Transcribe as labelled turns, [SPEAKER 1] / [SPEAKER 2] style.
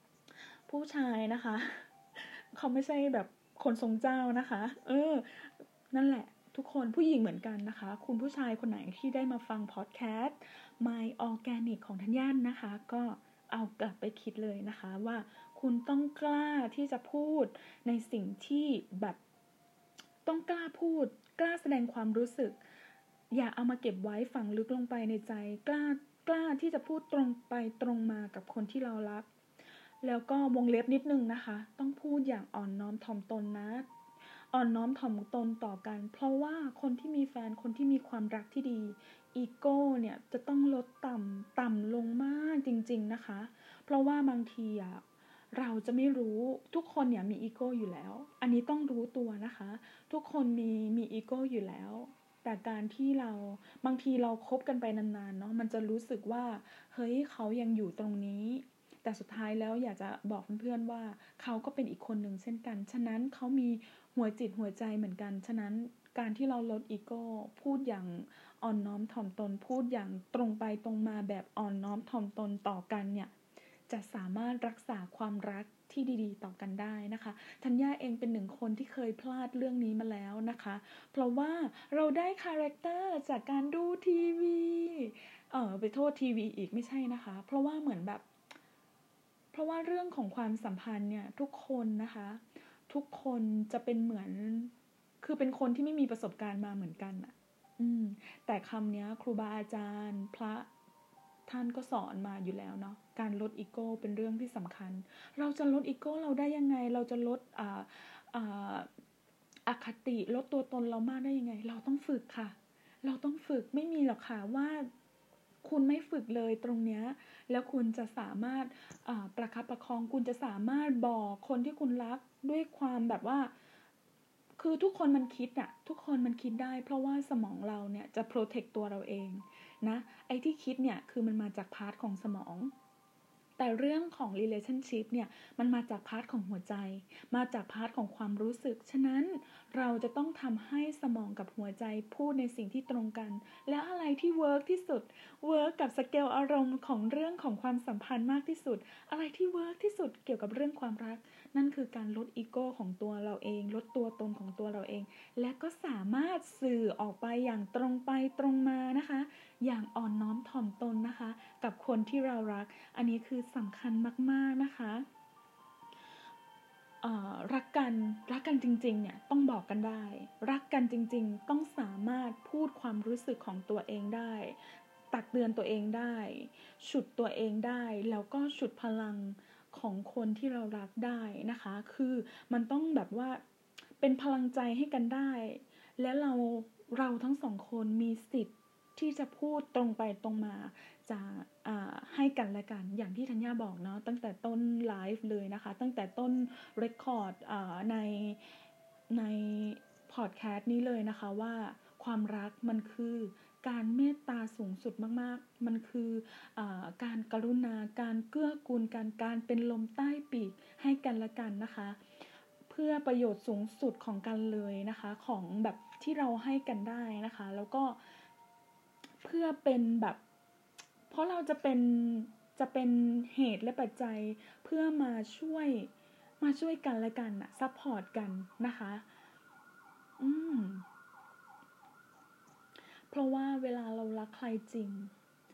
[SPEAKER 1] ผู้ชายนะคะ เขาไม่ใช่แบบคนทรงเจ้านะคะ เออ นั่นแหละ ทุกคนผู้หญิงเหมือนกันนะคะ คุณผู้ชายคนไหนที่ได้มาฟังพอดแคสต์ My Organic ของทัญญาณนะคะ ก็เอากลับไปคิดเลยนะคะว่าคุณต้องกล้าที่จะพูดในสิ่งที่แบบต้องกล้าพูด กล้าแสดงความรู้สึก อย่าเอามาเก็บไว้ฝังลึกลงไปในใจ กล้ากล้าที่จะพูดตรงไปตรงมากับคนที่เรารัก แล้วก็วงเล็บนิดนึงนะคะ ต้องพูดอย่างอ่อนน้อมถ่อมตนนะ อ่อนน้อมถ่อมตนต่อกัน เพราะว่าคนที่มีแฟนคนที่มีความรักที่ดีอีโก้เนี่ยจะต้องลดต่ำต่ำลงมากจริง ๆนะคะ เพราะว่าบางทีอะเราจะไม่รู้ทุกคนเนี่ยมีอีโก้อยู่แล้ว อันนี้ต้องรู้ตัวนะคะ ทุกคนมีมีอีโก้อยู่แล้ว แต่การที่เราบางทีเราครบกันไปนานๆเนาะมันจะรู้สึกว่าเฮ้ยเขายังอยู่ตรงนี้ แต่สุดท้ายแล้วอยากจะบอกเพื่อนๆว่าเขาก็เป็นอีกคนหนึ่งเช่นกัน ฉะนั้นเขามี หัวจิตหัวใจเหมือนกัน ฉะนั้นการที่เราลดอีโก้พูดอย่างอ่อนน้อมถ่อมตน พูดอย่างตรงไปตรงมาแบบอ่อนน้อมถ่อมตนต่อกันเนี่ยจะสามารถรักษาความรักที่ดีๆ ต่อกันได้นะคะ ธัญญาเองเป็นหนึ่งคนที่เคยพลาดเรื่องนี้มาแล้วนะคะ เพราะว่าเราได้คาแรคเตอร์จากการดูทีวี เออไปโทษทีวีอีกไม่ใช่นะคะ เพราะว่าเหมือนแบบ เพราะว่าเรื่องของความสัมพันธ์เนี่ยทุกคนนะคะ ทุกคนจะเป็นเหมือน คือเป็นคนที่ไม่มีประสบการณ์มาเหมือนกันอะอืม แต่คำนี้ครูบาอาจารย์ พระท่านก็สอนมาอยู่แล้วเนาะการลดอีโก้เป็นเรื่องที่สำคัญ เราจะลดอีโก้เราได้ยังไง เราจะลดอ่าอ่าอคติลดตัวตนเรามากได้ยังไง เราต้องฝึกค่ะ เราต้องฝึกไม่มีหรอกค่ะว่า คุณไม่ฝึกเลยตรงเนี้ยแล้วคุณจะสามารถประคับประคองคุณจะสามารถบอกคนที่คุณรักด้วยความแบบว่า คือทุกคนมันคิดอะทุกคนมันคิดได้ เพราะว่าสมองเราเนี่ยจะโปรเทคตัวเราเองนะไอ้ที่คิดเนี่ยคือมันมาจากพาร์ทของสมอง แต่เรื่องของ relationship เนี่ยมันมาจากพาร์ทของหัวใจ มาจากพาร์ทของความรู้สึก ฉะนั้นเราจะต้องทำให้สมองกับหัวใจพูดในสิ่งที่ตรงกัน แล้วอะไรที่เวิร์กที่สุดเวิร์กกับสเกลอารมณ์ของเรื่องของความสัมพันธ์มากที่สุด อะไรที่เวิร์กที่สุดเกี่ยวกับเรื่องความรัก นั่นคือการลดอีโก้ของตัวเราเอง ลดตัวตนของตัวเราเอง และก็สามารถสื่อออกไปอย่างตรงไปตรงมานะคะ อย่างอ่อนน้อมถ่อมตนนะคะ กับคนที่เรารัก อันนี้คือสำคัญมากๆนะคะรักกันรักกันจริงๆเนี่ยต้องบอกกันได้ รักกันจริงๆ ต้องสามารถพูดความรู้สึกของตัวเองได้ ตักเตือนตัวเองได้ ฉุดตัวเองได้ แล้วก็ฉุดพลัง ของคนที่เรารักได้นะคะ คือมันต้องแบบว่าเป็นพลังใจให้กันได้ และเราเราทั้งสองคนมีสิทธิ์ที่จะพูดตรงไปตรงมาจะให้กันและกัน อย่างที่ธัญญาบอกเนาะตั้งแต่ต้นไลฟ์เลยนะคะ ตั้งแต่ต้นเรคคอร์ดในในพอดแคสต์นี้เลยนะคะว่าความรักมันคือ การเมตตาสูงสุดมากๆ มันคืออการกรุณา การเกื้อกูลการการเป็นลมใต้ปีกให้กันและกันนะคะ เพื่อประโยชน์สูงสุดของกันเลยนะคะของแบบที่เราให้กันได้นะคะ แล้วก็เพื่อเป็นแบบ เพราะเราจะเป็นจะเป็นเหตุและปัจจัยเพื่อมาช่วยมาช่วยกันและกันอะซัพพอร์ตกันนะคะ อืม ราะว่าเวลาเรารักใครจริง